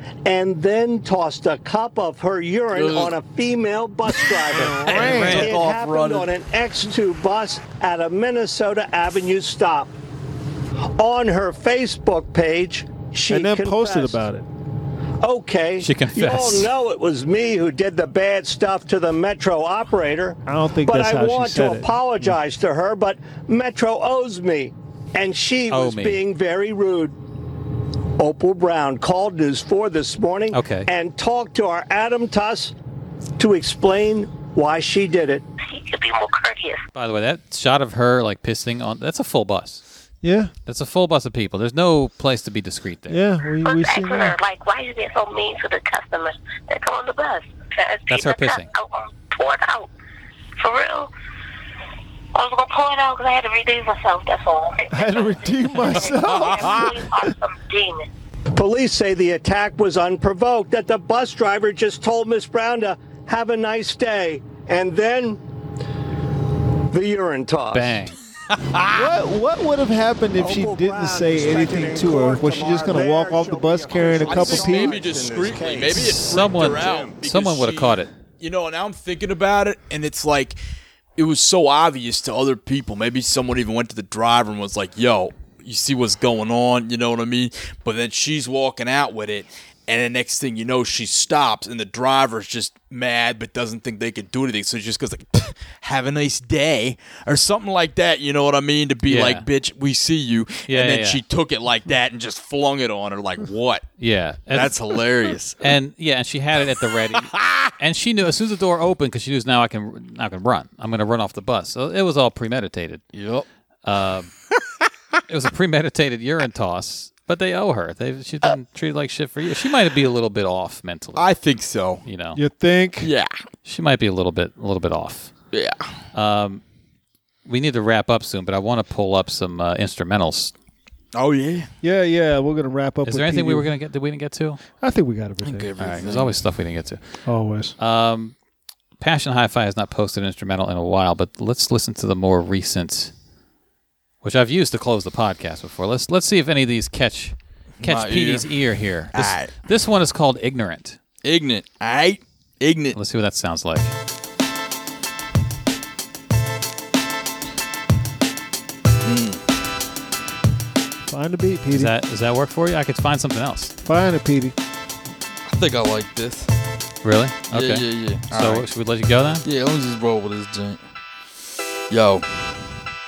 and then tossed a cup of her urine Ugh. on a female bus driver. And ran. It Took off happened running. on an X2 bus at a Minnesota Avenue stop. On her Facebook page, she and then posted confessed. about it. Okay, She confessed. You all know it was me who did the bad stuff to the Metro operator. I don't think but that's I how she want said to it. apologize to her, but Metro owes me, and she Owe was Oh, me. being very rude. Opal Brown called News 4 this morning Okay. and talked to our Adam Tuss to explain why she did it. By the way, that shot of her like pissing on that's a full bus. Yeah, That's a full bus of people. There's no place to be discreet there. yeah, we we see that. Like, why you being so mean to the customers that come on the bus? That's, That's her pissing. I was poured out. For real. I was going to pour it out because I had to redeem myself. That's all. I had to redeem myself. You are some demon. Police say the attack was unprovoked, that the bus driver just told Miss Brown to have a nice day, and then the urine toss. Bang. what what would have happened if she Opal didn't Brown say suspected anything in to her? court Was she just going to tomorrow. walk off the There bus shall be a carrying a I I cup think of think pee? maybe discreetly. case. Maybe it Someone- someone her out because someone would've she- caught it. You know, and now I'm thinking about it, and it's like it was so obvious to other people. Maybe someone even went to the driver and was like, "Yo, you see what's going on?" You know what I mean? But then she's walking out with it. And the next thing you know, she stops, and the driver's just mad, but doesn't think they can do anything. So she just goes like, "Pff, "Have a nice day," or something like that. You know what I mean? To be Yeah. like, "Bitch, we see you," Yeah, and then yeah, yeah. she took it like that and just flung it on her. Like, what? Yeah. And- That's hilarious. and yeah, and she had it at the ready, and she knew as soon as the door opened because she knows now I can now I can run. I'm going to run off the bus. So it was all premeditated. Yep. It was a premeditated urine toss, but they owe her. They she's been treated like shit for years. She might be a little bit off mentally. I think so. you know, You think? Yeah. she might be a little bit a little bit off. Yeah. We need to wrap up soon, but I want to pull up some uh, instrumentals. Oh yeah. Yeah, yeah. We're going to wrap up. Is with there anything PD. we were going to get that we didn't get to? I think we got everything. All right, there's always stuff we didn't get to. Always. Uh, Passion Hi-Fi has not posted an instrumental in a while, but let's listen to the more recent, which I've used to close the podcast before. Let's let's see if any of these catch catch My Petey's ear. here. This, Alright. this one is called "Ignorant." Ignorant. All right. Ignorant. Let's see what that sounds like. Find a beat, Does Petey. that does that work for you? I could find something else. Find a Petey. I think I like this. Really? Okay. Yeah, yeah, yeah. So All right. should we let you go then? yeah, let me just roll with this joint. Yo.